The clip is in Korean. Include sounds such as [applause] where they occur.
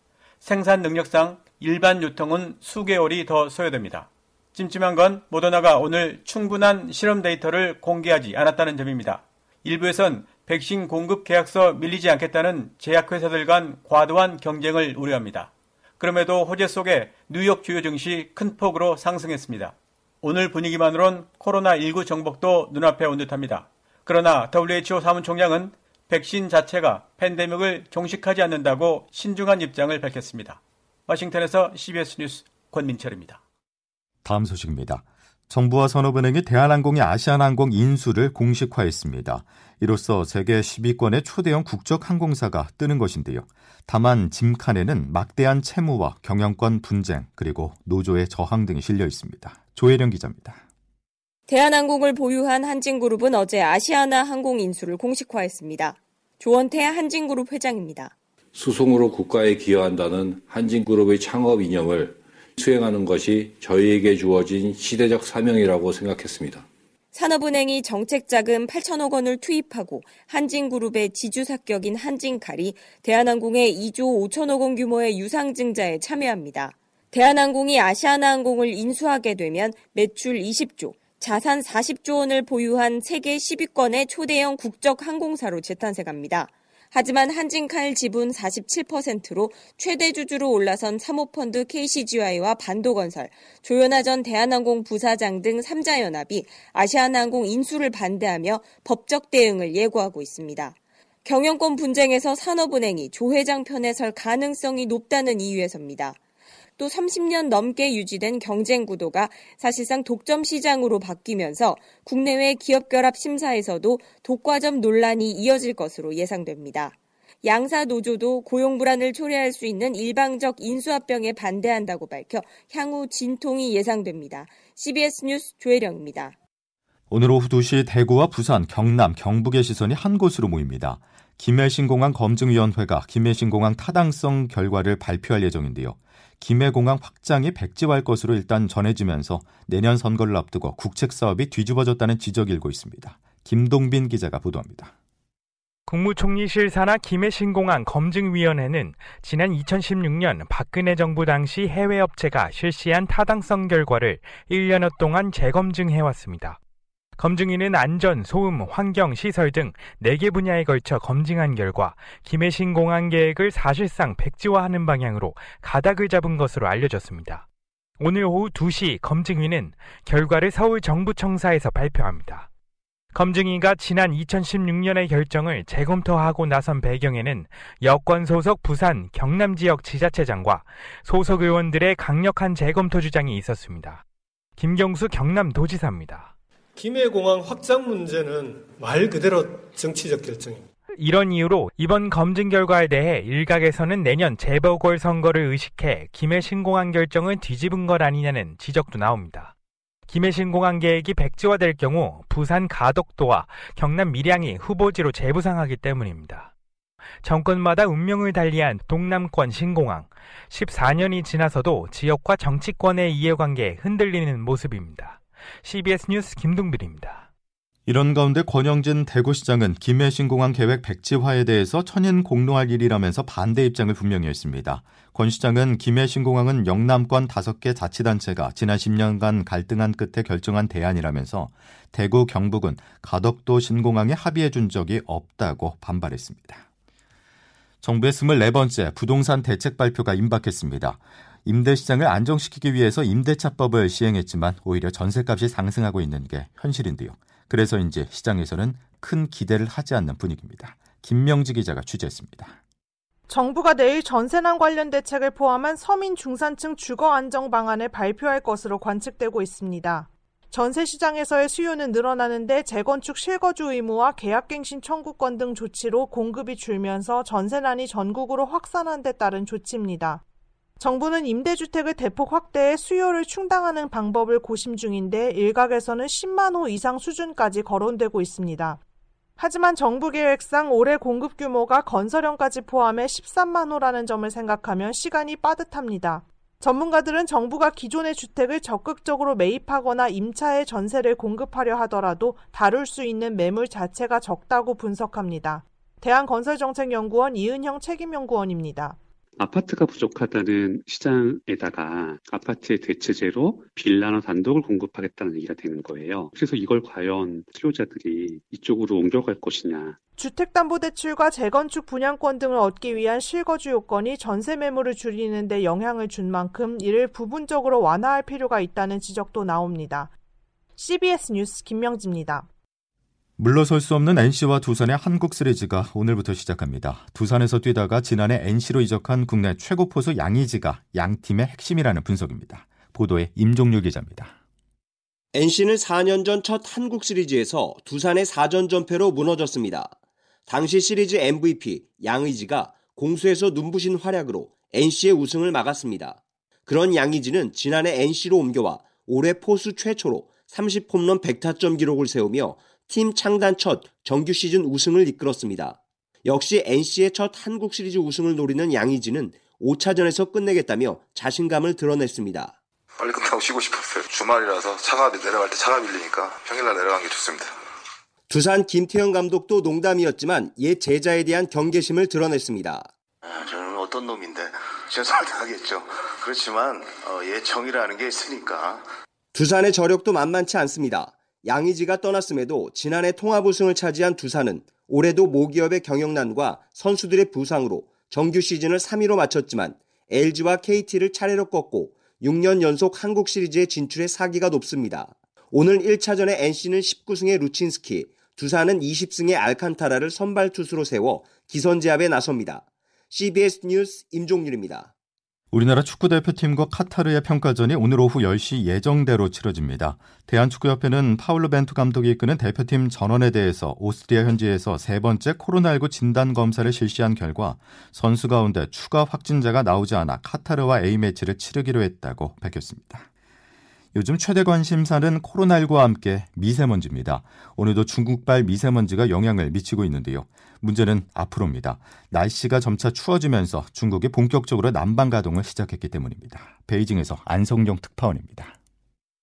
생산 능력상 일반 유통은 수개월이 더 소요됩니다. 찜찜한 건 모더나가 오늘 충분한 실험 데이터를 공개하지 않았다는 점입니다. 일부에선 백신 공급 계약서 밀리지 않겠다는 제약회사들 간 과도한 경쟁을 우려합니다. 그럼에도 호재 속에 뉴욕 주요 증시 큰 폭으로 상승했습니다. 오늘 분위기만으론 코로나19 정복도 눈앞에 온 듯합니다. 그러나 WHO 사무총장은 백신 자체가 팬데믹을 종식하지 않는다고 신중한 입장을 밝혔습니다. 워싱턴에서 CBS 뉴스 권민철입니다. 다음 소식입니다. 정부와 산업은행이 대한항공의 아시아나항공 인수를 공식화했습니다. 이로써 세계 10위권의 초대형 국적 항공사가 뜨는 것인데요. 다만 짐칸에는 막대한 채무와 경영권 분쟁 그리고 노조의 저항 등이 실려 있습니다. 조혜령 기자입니다. 대한항공을 보유한 한진그룹은 어제 아시아나 항공 인수를 공식화했습니다. 조원태 한진그룹 회장입니다. 수송으로 국가에 기여한다는 한진그룹의 창업 이념을 수행하는 것이 저희에게 주어진 시대적 사명이라고 생각했습니다. 산업은행이 정책자금 8천억 원을 투입하고 한진그룹의 지주사격인 한진칼이 대한항공의 2조 5천억 원 규모의 유상증자에 참여합니다. 대한항공이 아시아나항공을 인수하게 되면 매출 20조, 자산 40조 원을 보유한 세계 10위권의 초대형 국적 항공사로 재탄생합니다. 하지만 한진칼 지분 47%로 최대 주주로 올라선 사모펀드 KCGI와 반도건설, 조현아 전 대한항공 부사장 등 3자연합이 아시아나항공 인수를 반대하며 법적 대응을 예고하고 있습니다. 경영권 분쟁에서 산업은행이 조 회장 편에 설 가능성이 높다는 이유에서입니다. 또 30년 넘게 유지된 경쟁 구도가 사실상 독점 시장으로 바뀌면서 국내외 기업 결합 심사에서도 독과점 논란이 이어질 것으로 예상됩니다. 양사 노조도 고용 불안을 초래할 수 있는 일방적 인수합병에 반대한다고 밝혀 향후 진통이 예상됩니다. CBS 뉴스 조혜령입니다. 오늘 오후 2시 대구와 부산, 경남, 경북의 시선이 한 곳으로 모입니다. 김해신공항 검증위원회가 김해신공항 타당성 결과를 발표할 예정인데요. 김해공항 확장이 백지화할 것으로 일단 전해지면서 내년 선거를 앞두고 국책 사업이 뒤집어졌다는 지적이 일고 있습니다. 김동빈 기자가 보도합니다. 국무총리실 산하 김해신공항 검증위원회는 지난 2016년 박근혜 정부 당시 해외 업체가 실시한 타당성 결과를 1년여 동안 재검증해왔습니다. 검증위는 안전, 소음, 환경, 시설 등 4개 분야에 걸쳐 검증한 결과 김해신 공항 계획을 사실상 백지화하는 방향으로 가닥을 잡은 것으로 알려졌습니다. 오늘 오후 2시 검증위는 결과를 서울 정부청사에서 발표합니다. 검증위가 지난 2016년의 결정을 재검토하고 나선 배경에는 여권 소속 부산, 경남 지역 지자체장과 소속 의원들의 강력한 재검토 주장이 있었습니다. 김경수 경남도지사입니다. 김해공항 확장 문제는 말 그대로 정치적 결정입니다. 이런 이유로 이번 검증 결과에 대해 일각에서는 내년 재보궐 선거를 의식해 김해 신공항 결정을 뒤집은 것 아니냐는 지적도 나옵니다. 김해 신공항 계획이 백지화될 경우 부산 가덕도와 경남 밀양이 후보지로 재부상하기 때문입니다. 정권마다 운명을 달리한 동남권 신공항 14년이 지나서도 지역과 정치권의 이해관계에 흔들리는 모습입니다. CBS 뉴스 김동빈입니다. 이런 가운데 권영진 대구시장은 김해신공항 계획 백지화에 대해서 천인 공로할 일이라면서 반대 입장을 분명히 했습니다. 권 시장은 김해신공항은 영남권 5개 자치단체가 지난 10년간 갈등한 끝에 결정한 대안이라면서 대구 경북은 가덕도 신공항에 합의해 준 적이 없다고 반발했습니다. 정부의 24번째 부동산 대책 발표가 임박했습니다. 임대 시장을 안정시키기 위해서 임대차법을 시행했지만 오히려 전세값이 상승하고 있는 게 현실인데요. 그래서인지 시장에서는 큰 기대를 하지 않는 분위기입니다. 김명지 기자가 취재했습니다. 정부가 내일 전세난 관련 대책을 포함한 서민 중산층 주거 안정 방안을 발표할 것으로 관측되고 있습니다. 전세 시장에서의 수요는 늘어나는데 재건축 실거주 의무와 계약갱신 청구권 등 조치로 공급이 줄면서 전세난이 전국으로 확산한 데 따른 조치입니다. 정부는 임대주택을 대폭 확대해 수요를 충당하는 방법을 고심 중인데 일각에서는 10만 호 이상 수준까지 거론되고 있습니다. 하지만 정부 계획상 올해 공급 규모가 건설형까지 포함해 13만 호라는 점을 생각하면 시간이 빠듯합니다. 전문가들은 정부가 기존의 주택을 적극적으로 매입하거나 임차의 전세를 공급하려 하더라도 다룰 수 있는 매물 자체가 적다고 분석합니다. 대한건설정책연구원 이은형 책임연구원입니다. 아파트가 부족하다는 시장에다가 아파트의 대체제로 빌라나 단독을 공급하겠다는 얘기가 되는 거예요. 그래서 이걸 과연 수요자들이 이쪽으로 옮겨갈 것이냐. 주택담보대출과 재건축 분양권 등을 얻기 위한 실거주 요건이 전세 매물을 줄이는 데 영향을 준 만큼 이를 부분적으로 완화할 필요가 있다는 지적도 나옵니다. CBS 뉴스 김명지입니다. 물러설 수 없는 NC와 두산의 한국 시리즈가 오늘부터 시작합니다. 두산에서 뛰다가 지난해 NC로 이적한 국내 최고 포수 양의지가 양 팀의 핵심이라는 분석입니다. 보도에 임종률 기자입니다. NC는 4년 전 첫 한국 시리즈에서 두산의 4전 전패로 무너졌습니다. 당시 시리즈 MVP 양의지가 공수에서 눈부신 활약으로 NC의 우승을 막았습니다. 그런 양의지는 지난해 NC로 옮겨와 올해 포수 최초로 30홈런 100타점 기록을 세우며 팀 창단 첫 정규 시즌 우승을 이끌었습니다. 역시 NC의 첫 한국 시리즈 우승을 노리는 양의지는 5차전에서 끝내겠다며 자신감을 드러냈습니다. 빨리 끝나고 쉬고 싶었어요. 주말이라서 차가 내려갈 때 차가 밀리니까 평일날 내려간 게 좋습니다. 두산 김태형 감독도 농담이었지만 옛 제자에 대한 경계심을 드러냈습니다. 아, 저는 어떤 놈인데 [laughs] 최선을 다하겠죠. 그렇지만 어, 예 정이라는 게 있으니까. 두산의 저력도 만만치 않습니다. 양의지가 떠났음에도 지난해 통합 우승을 차지한 두산은 올해도 모기업의 경영난과 선수들의 부상으로 정규 시즌을 3위로 마쳤지만 LG와 KT를 차례로 꺾고 6년 연속 한국 시리즈에 진출해 사기가 높습니다. 오늘 1차전에 NC는 19승의 루친스키, 두산은 20승의 알칸타라를 선발 투수로 세워 기선제압에 나섭니다. CBS 뉴스 임종률입니다. 우리나라 축구 대표팀과 카타르의 평가전이 오늘 오후 10시 예정대로 치러집니다. 대한축구협회는 파울로 벤투 감독이 이끄는 대표팀 전원에 대해서 오스트리아 현지에서 세 번째 코로나19 진단 검사를 실시한 결과 선수 가운데 추가 확진자가 나오지 않아 카타르와 A매치를 치르기로 했다고 밝혔습니다. 요즘 최대 관심사는 코로나19와 함께 미세먼지입니다. 오늘도 중국발 미세먼지가 영향을 미치고 있는데요. 문제는 앞으로입니다. 날씨가 점차 추워지면서 중국이 본격적으로 난방 가동을 시작했기 때문입니다. 베이징에서 안성용 특파원입니다.